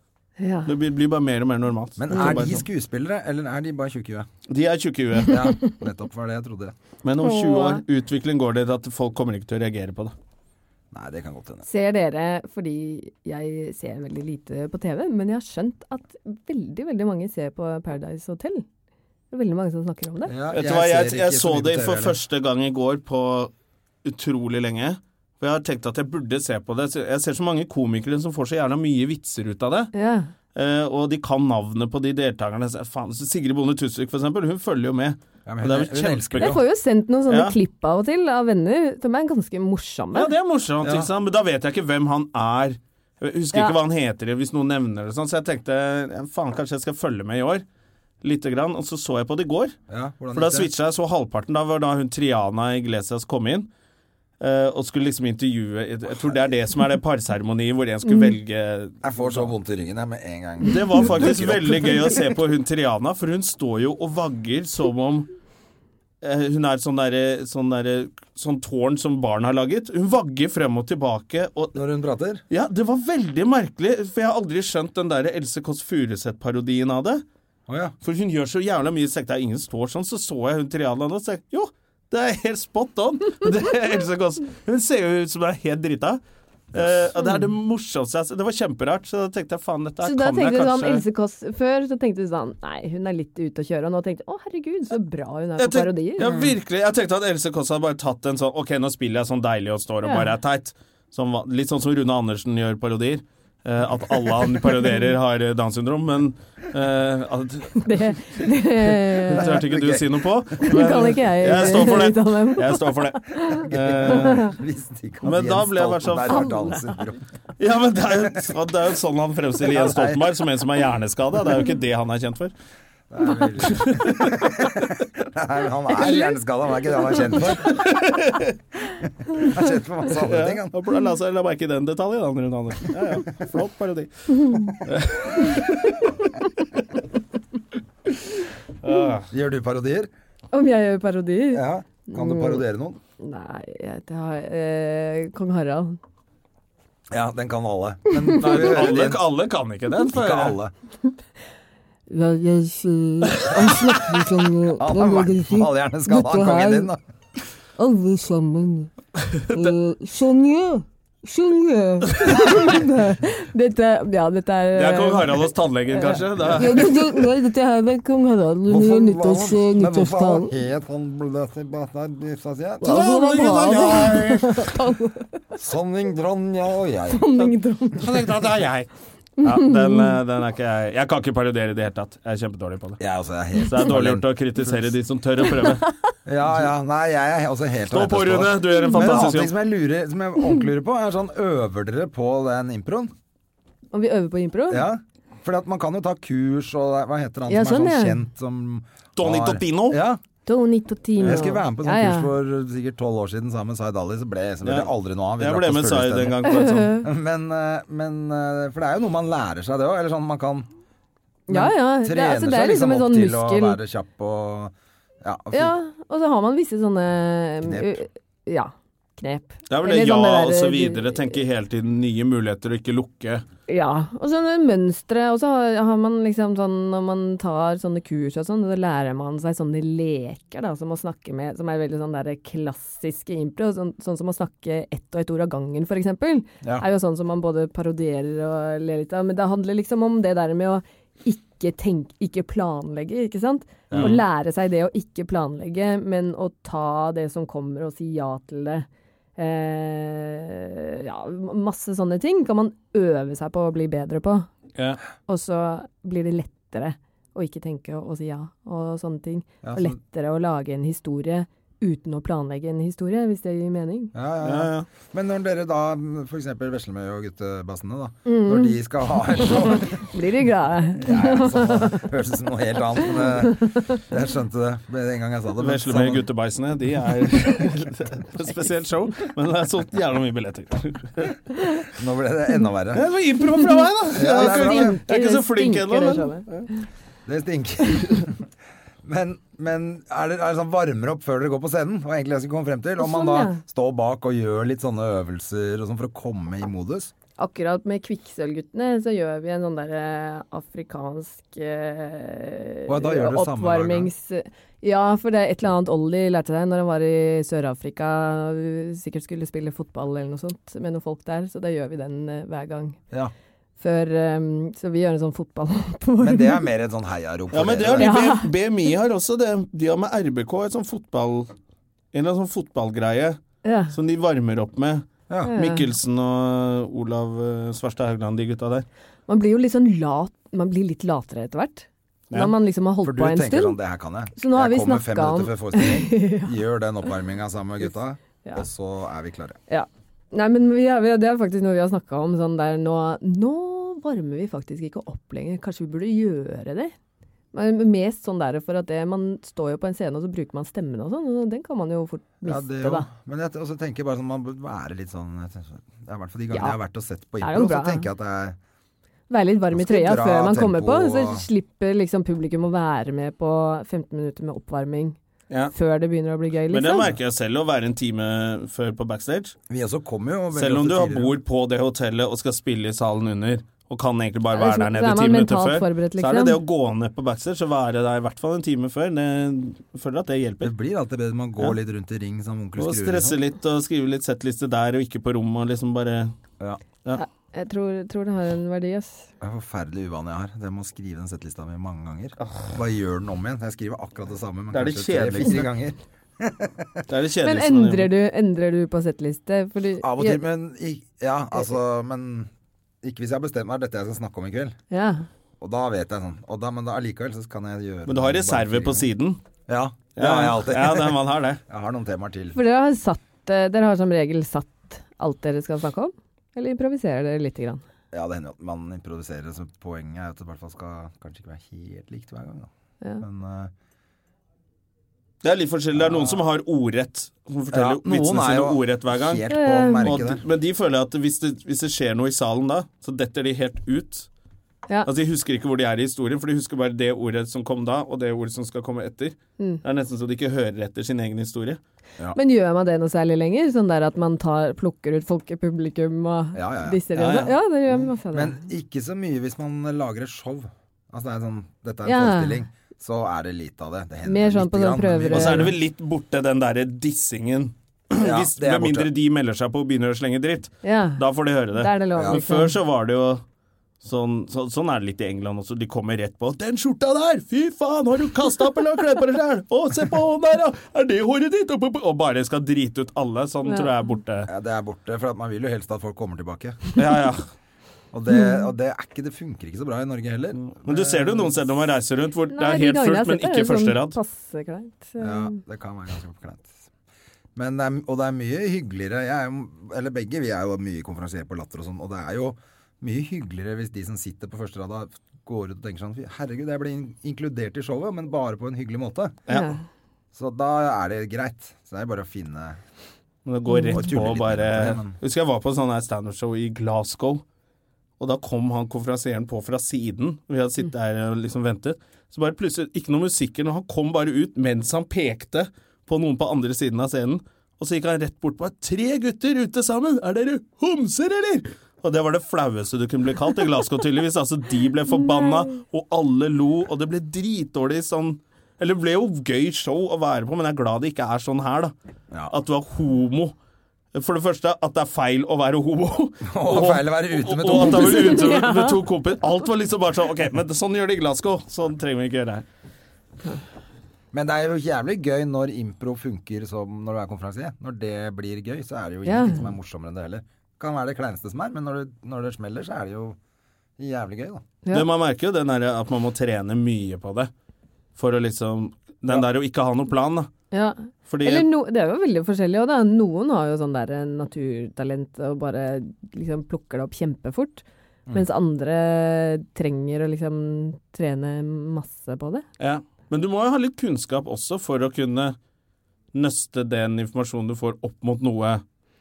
ja. Det blir blir bare mer og mer normalt. Men Det er bare de sånn. skuespillere, eller er de bare tjukke i huet? De er tjukke i huet. Ja, nettopp var det jeg trodde. Men om 20 år, Åh. utvikling går dit at folk kommer ikke til å reagere på det. Nei, det kan godt hende. Ser dere, fordi jeg ser veldig lite på TV, men jeg har skjønt at veldig, veldig mange ser på Paradise Hotel. Det er veldig mange som snakker om det. Ja, Vet du hva, jeg, ser jeg, ikke så mye på det TV for heller. første gang i går på utrolig lenge. For jeg har tenkt at jeg burde se på det. Så Jeg ser så mange komikere som får så gjerne mye vitser ut av det. Ja. Eh, og de kan navnet på de deltakerne. Så- Faen, så Sigrid Bonde Tusvik, for eksempel, hun følger jo med. Ja, men Og det er hun- vel hun elsker det Jeg jo. får jo sendt noen sånne Ja. klipp av og til av venner som er ganske morsomme. Ja, det er morsomt, Ja. ikke sant? men da vet jeg ikke hvem han er. Jeg husker Ja. ikke hva han heter hvis noen nevner det, sånn. så jeg tenkte ja, faen, kanskje jeg skal følge med i år. Lite grann. Og så så jeg på det i går. Ja, hvordan For da gikk det? switcha jeg så halvparten. Da var da hun Triana Iglesias kom inn. eh, og skulle liksom intervjue Jeg jeg tror det er det som er det parseremoniet hvor en skulle velge Jeg får så vondt i ryggen jeg, med en gang. Det var faktisk dukker opp. veldig gøy å se på hun Triana, for hun står jo og vagger som om eh, hun er sånn derre sånn, derre- sånn tårn som barn har laget. Hun vagger frem og tilbake, og Når hun prater? Ja, det var veldig merkelig, for jeg har aldri skjønt den derre Else Kåss Furuseth-parodien av det. Å ja. For hun gjør så jævla mye sekt. Det er ingen står sånn. Så så jeg hun Triana nå og tenkte jo, det er helt spot on. Det er helt så godt. Hun ser jo ut som hun er helt drita. Eh, og det er det morsomste jeg har sett. Det var kjemperart. Så da tenkte jeg faen, dette Så her da kan jeg tenkte du sånn, kanskje Else Kåss Før så tenkte du sånn Nei, hun er litt ute å kjøre. Og nå tenkte jeg å herregud, så bra hun er Jeg på tenk- Altså, parodier. Ja, virkelig. Jeg tenkte at Else Kåss hadde bare tatt en sånn Ok, nå spiller jeg sånn deilig og står og Ja. bare er teit. Som, va- litt sånn som Rune Andersen gjør parodier. Eh, at alle han parodierer har eh, Downs syndrom, men eh, at, Det, det, Det turte ikke du å si noe på. det kan ikke jeg, Jeg står for det. uttale meg om. Jeg står for det. Eh, Visste ikke at Men Jens da ble jeg bare sånn, Stoltenberg har Downs syndrom. Ja, men det er jo, det er jo sånn han fremstiller Jens Stoltenberg, som en som er hjerneskada. Det er jo ikke det han er kjent for. Det er veldig- Nei, Han er hjerneskada, han er ikke det han er kjent for. Han er kjent for masse andre ting, Ja, han. Eh, og la, la, la merke i den detaljen, da, Rune Andersen. Ja, ja. Flott parodi. Ah, Gjør du parodier? Om jeg gjør parodier? Ja. Kan du parodiere noen? Nei, jeg, det har, eh, Kong Harald. Ja, den kan alle. Men Nei, men alle, Ikke alle kan ikke den. får jeg- alle. Ja, jeg Han snakker sånn Han er i hvert fall hjerneskada, han kongen din, da. Alle sammen. sånn, Sonje! Sonje! dette, ja, dette er Det er kong Harald hos tannlegen, kanskje. Det er, Ja, det, det, nei, dette her er kong Harald under Hvorfor nyttårs, eh, var han- men hvorfor nyttårstalen. het han Bløthi Bata Bifta Sjæ? Ja, det var bra, Sonning Dronja og jeg. Dronning Dronning. Så tenkte jeg at det er jeg. Ja, den, eh, den er ikke jeg. Jeg kan ikke parodiere i det hele tatt. Jeg er kjempedårlig på det. Jeg også er helt Så det er dårlig gjort å kritisere de som tør å prøve. Ja, ja. Nei, jeg er også helt Stå på, alene. Rune. Du gjør en Men en annen fantastisk ting jobb. som jeg lurer Som jeg ordentlig lurer på, er sånn Øver dere på den improen? Om vi øver på impro? Ja. Fordi at man kan jo ta kurs og det- Hva heter han Ja, som er sånn sånn, ja. kjent som Donny har- Totino. Ja. Tony Totino. Jeg skulle være med på sånn Ja, ja. kurs for sikkert tolv år siden sammen med Zaid Ali, så ble, så ble Ja. det aldri noe av. Vi Jeg drakk ble oss med fulle Zaid isteden. en gang på et sånt. Men, eh, men eh, For det er jo noe man lærer seg, det òg. Eller sånn man kan Ja, ja. Det, er- trene altså, det seg er liksom liksom en opp sånn til å muskel. være kjapp og Ja. og fint. Ja, og så har man visse sånne Knep. u- Ja. Knep. Det er vel det Eller ja sånn det og der- så videre. Tenke hele tiden nye muligheter og ikke lukke. Ja, og så mønstre, og så har- har man liksom sånn, når man tar sånne kurs og sånn, så lærer man seg sånne leker da, som å snakke med, som er veldig sånn der klassiske impro, sånn, sånn som å snakke ett og ett ord av gangen for eksempel, Ja. er jo sånn som man både parodierer og ler litt av, men det handler liksom om det der med å ikke ikke, tenk, ikke planlegge, ikke sant? Å lære seg det å ikke planlegge, men å ta det som kommer og si ja til det. Eh, ja, masse sånne ting kan man øve seg på å bli bedre på. Ja. Og så blir det lettere å ikke tenke og si ja og sånne ting. Ja, Og sånn- lettere å lage en historie uten å planlegge en historie, hvis det gir mening. ja, ja, Ja, ja. ja. Men når dere da, f.eks. Veslemøy og guttebassene, da. Mm. Når de skal ha et show Blir de glade? ja, ja, så Høres ut som noe helt annet, men eh, jeg skjønte det med en gang jeg sa det. men sånn, Veslemøy sammen- Guttebeisene, de er et spesielt show, men det er solgt jævla mye billetter. Nå ble det enda verre. Det var impro fra meg, da! Jeg Ja, det er er bra, ikke, det. jeg er ikke så flink Stinker, ennå, det men skjønner jeg. Det stinker. Men, men er det, er det sånn varmer opp før dere går på scenen? Og egentlig det jeg skulle komme frem til Om man da Sånn, ja. står bak og gjør litt sånne øvelser og sånn for å komme i modus? Akkurat med Kvikksølvguttene så gjør vi en sånn der eh, afrikansk eh, Å, da gjør dere samme hver gang. oppvarmings... Ja, for det er et eller annet Ollie lærte seg når han var i Sør-Afrika. og Sikkert skulle spille fotball eller noe sånt med noen folk der, så da gjør vi den eh, hver gang. Ja. Før, eh, så vi gjør en sånn fotball på Men det er mer et sånn heiarop. Ja, for men det dere, har da. de, Ja. B- BMI har også det. De har med RBK et sånn fotball... En eller annen sånn fotballgreie ja. som de varmer opp med. Ja. Mikkelsen og Olav eh, Svarstad Haugland, de gutta der. Man blir jo litt sånn lat Man blir litt latere etter hvert. Ja. Når man liksom har For holdt du på en tenker stund. sånn, det her kan jeg. Så nå har vi jeg kommer fem snakket om- minutter før forestilling, gjør den oppvarminga sammen med gutta, og så er vi klare. Nei, men vi er, vi er, det er faktisk noe vi har snakka om. Sånn der, nå, nå varmer vi faktisk ikke opp lenger. Kanskje vi burde gjøre det? Men mest sånn der for at det, man står jo på en scene og så bruker man stemmen og sånn. Og den kan man jo fort Ja, miste, det jo. da. Men jeg også tenker bare sånn, man bør være litt sånn jeg tenker sånn- Det er i hvert fall de gangene Ja. jeg har vært og sett på er impro, jo så bra. tenker jeg at det er Være litt varm Man i skal trøya dra før man kommer på. tempo Så og- slipper liksom publikum å være med på 15 minutter med oppvarming Ja. før det begynner å bli gøy, Men det liksom. merker jeg selv, å være en time før på backstage. Vi også kommer jo veldig Selv om ofte du har tidligere. bord på det hotellet og skal spille i salen under, og kan egentlig bare Ja, være liksom, der så nede er ti man minutter mentalt før, forberedt, så er det liksom. det å gå ned på backstage og være der i hvert fall en time før, det, jeg føler at det hjelper. Det blir alltid bedre man går Ja. litt rundt i ring som onkel Og Skrue. liksom. stresse litt og skrive litt settliste der og ikke på rommet og liksom bare Ja. Jeg tror, tror det har en verdi, ass. Det er forferdelig uvane jeg har. Det med å skrive den settelista mi mange ganger. Bare gjør den om igjen. Jeg skriver akkurat det samme, men Det er det kanskje tre-fire kjedeligste. ganger. Det er sånn det Men kjedeligste. man endrer gjør. du, endrer du på settliste? Fordi- Av og til, men ik- Ja, altså, men ikke hvis jeg har bestemt meg dette jeg skal snakke om i kveld. Ja. Og da vet jeg sånn. Og da, men da allikevel så kan jeg gjøre Men du har det bare reserve fire på ganger. siden? Ja. Det har jeg alltid. Ja, det, man har det. Jeg har noen temaer til. For dere har, satt, eh, dere har som regel satt alt dere skal snakke om? Eller improviserer dere lite grann? Ja, det hender jo at man improviserer, så poenget er at det i hvert fall skal kanskje ikke være helt likt hver gang, da. Ja. Men eh, Det er litt forskjellig. Det er noen som har ordrett, som forteller Ja, noen vitsene er sine jo ordrett hver gang. helt Eh, på Og, merket de- der. men de føler at hvis det, hvis det skjer noe i salen da, så detter de helt ut. Ja. Altså De husker ikke hvor de er i historien, for de husker bare det ordet som kom da, og det ordet som skal komme etter. Mm. Det er nesten så de ikke hører etter sin egen historie. Men gjør man det noe særlig lenger? Sånn der at man tar, plukker ut folk i publikum og Ja, ja, ja. disser dem? Ja, Mm. Ja, ja. det gjør vi masse av det. Men ikke så mye hvis man lager et show. Altså det er sånn, dette er en Ja. forestilling, så er det lite av det. det hender Mer sånn lite på sånn grann, men prøver- mye- Og så er det vel litt borte den derre dissingen. Ja, hvis, det er med mindre borte. de melder seg på og begynner å slenge dritt. Ja, Da får de høre det. da er det lov. Ja. Men liksom. før så var det jo sånn, så, sånn er det litt i England også. De kommer rett på 'Den skjorta der! Fy faen, har du kasta opp eller har kledd på deg sjæl?' 'Å, se på hånden der, ja! Er det håret ditt?' Og, og bare skal drite ut alle. Sånn Ja. tror jeg er borte. Ja, det er borte, for at man vil jo helst at folk kommer tilbake. Ja, ja. Og det, og det, er ikke, det funker ikke så bra i Norge heller. Men du ser det jo noen steder når man reiser rundt hvor det Nei, er de helt gangene jeg har fullt, men sett det, er ikke jo sånn første rad. Passe kleint. så- Ja, det kan være ganske kleint. Men det er, og det er mye hyggeligere jeg er, jo- Eller begge, vi er jo mye konferansier på latter og sånn, og det er jo mye hyggeligere hvis de som sitter på første rad, går ut og tenker sånn Herregud, jeg ble in inkludert i showet, men bare på en hyggelig måte. Ja. Så da er det greit. Så det er bare å finne Men det går rett tuller på litt bare med det, men- Husker jeg var på en sånn her standup-show i Glasgow, og da kom han konferansieren på fra siden. Vi hadde sittet der og liksom ventet. Så bare plutselig, ikke noe musikk eller noe, han kom bare ut mens han pekte på noen på andre siden av scenen. Og så gikk han rett bort på meg. Tre gutter ute sammen, er dere homser, eller? Og det var det flaueste du kunne bli kalt i Glasgow, tydeligvis. Altså, de ble forbanna, og alle lo, og det ble dritdårlig sånn Eller det ble jo gøy show å være på, men jeg er glad det ikke er sånn her, da. Ja. At du er homo For det første at det er feil å være homo. Og feil å være ute med to og at det er kompiser. ute med, med to kompiser. Alt var liksom bare sånn Ok, men det- sånn gjør de i Glasgow. Sånn trenger vi ikke gjøre her. Men det er jo jævlig gøy når impro funker som når du er konferansier. Når det blir gøy, så er det jo Ja. ingenting som er morsommere enn det heller. Kan være det kleineste som er, men når det, når det smeller, så er det jo jævlig gøy, da. Ja. Det man merker jo, den er at man må trene mye på det. For å liksom Den der å ikke ha noen plan, da. Ja. Fordi Eller no, det er jo veldig forskjellig, og da, noen har jo sånn der eh, naturtalent og bare liksom plukker det opp kjempefort. Mm. Mens andre trenger å liksom trene masse på det. Ja. Men du må jo ha litt kunnskap også for å kunne nøste den informasjonen du får, opp mot noe.